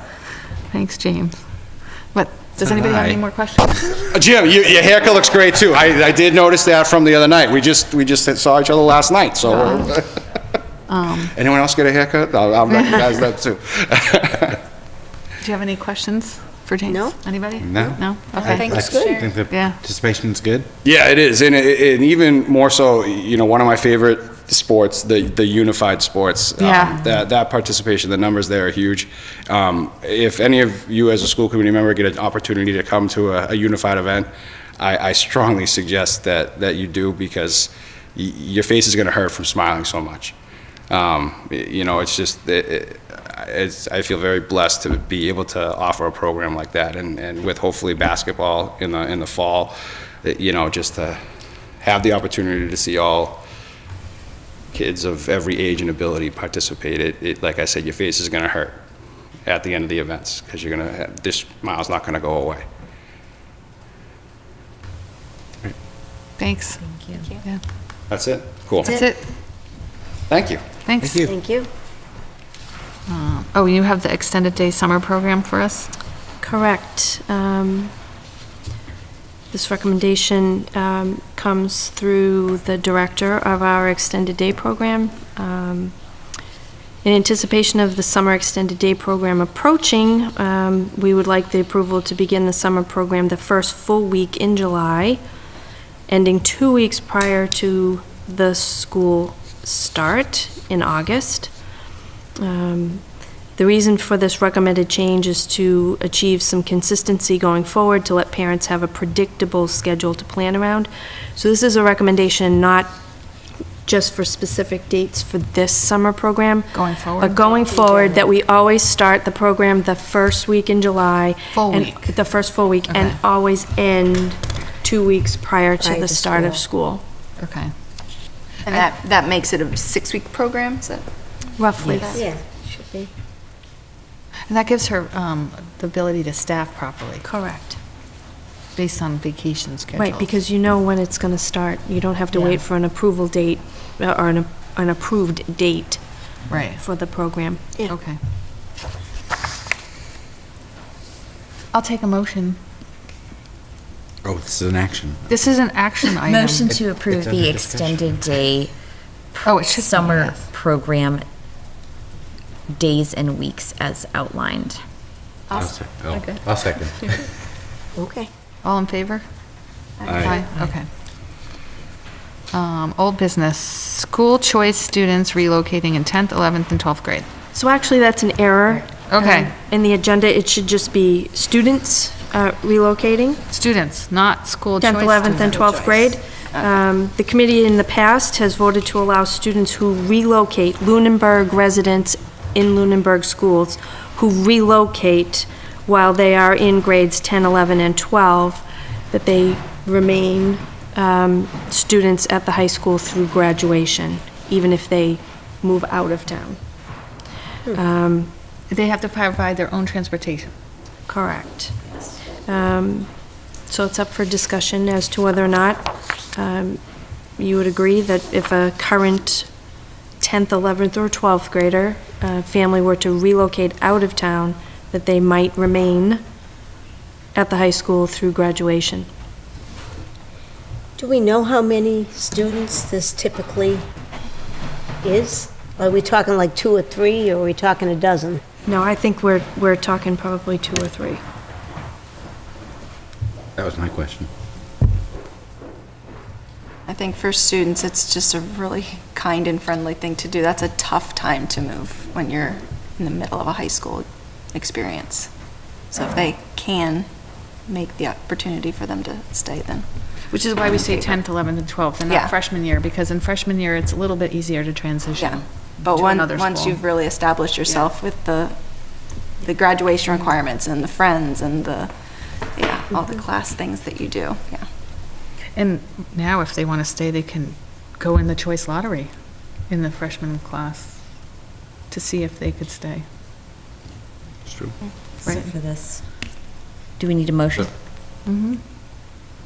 Thanks, James. What, does anybody have any Hi. more questions? Uh, Jim, you- your haircut looks great too. I, I did notice that from the other night. We just, we just saw each other last night, so. uh, Um, Anyone else get a haircut? I'll I'll recognize that too. Do you have any questions for James? No. Anybody? No. No? Okay. Thanks, good. think the Yeah. participation's good. Yeah, it is, and, it, and even more so, you know, one of my favorite sports, the the unified sports. um, Yeah. that that participation, the numbers there are huge. Um, if any of you as a school committee member get an opportunity to come to a, a unified event, I, I strongly suggest that that you do because y- your face is going to hurt from smiling so much. Um, y- you know, it's just it, it, it's, I feel very blessed to be able to offer a program like that, and, and with hopefully basketball in the in the fall, that, you know, just to have the opportunity to see all kids of every age and ability participate. It, it like I said, your face is going to hurt at the end of the events because you're going to have, this smile's not going to go away. Thanks. Yeah. That's it. Cool. That's it. Thank you. Thanks. Thank you. Oh, you have the extended day summer program for us? Correct. Um, This recommendation um, comes through the director of our extended day program. Um, In anticipation of the summer extended day program approaching, um, we would like the approval to begin the summer program the first full week in July, ending two weeks prior to the school start in August. Um, The reason for this recommended change is to achieve some consistency going forward, to let parents have a predictable schedule to plan around. So this is a recommendation not just for specific dates for this summer program. Going forward. But going forward, that we always start the program the first week in July. Full and- week. The first full week, and Okay. always end two weeks prior to Prior the to start of school, Okay. And that, that makes it a six-week program, is that? roughly. Yeah, should be. And that gives her um, the ability to staff properly Correct. based on vacation schedules. Right, because you know when it's going to start. You don't have to Yeah. wait for an approval date, uh, or an an approved date Right. for the program. Okay. I'll take a motion. Oh, this is an action. This is an action item. Motion to It- approve it's under the discussion. extended day Oh, it should be, summer yes. program days and weeks as outlined. I'll sec- oh, I'll second. Okay. All in favor? Aye. Aye, Okay. Um, Old business, school choice students relocating in 10th, 11th, and 12th grade. So actually, that's an error. Okay. um, In the agenda, it should just be students uh, relocating. Students, not school choice 10th, 11th, and students. 12th grade. Um, The committee in the past has voted to allow students who relocate, Lunenburg residents in Lunenburg schools, who relocate while they are in grades 10, 11, and 12, that they remain um, students at the high school through graduation, even if they move out of town. They have to provide their own transportation. Correct. Um, So it's up for discussion as to whether or not um, you would agree that if a current 10th, 11th, or 12th grader uh, family were to relocate out of town, that they might remain at the high school through graduation. Do we know how many students this typically is? Are we talking like two or three, or are we talking a dozen? No, I think we're, we're talking probably two or three. That was my question. I think for students, it's just a really kind and friendly thing to do. That's a tough time to move when you're in the middle of a high school experience. So if they can make the opportunity for them to stay, then. Which is why we say 10th, 11th, and 12th, and Yeah. not freshman year, because in freshman year, it's a little bit easier to Yeah. transition. But to one, another once school. you've really established yourself with the, the graduation requirements and the friends and the, yeah, all Mm-hmm. the class things that you do, yeah. And now, if they want to stay, they can go in the choice lottery in the freshman class to see if they could stay. It's true. So Right. for this, do we need a motion? Mm-hmm.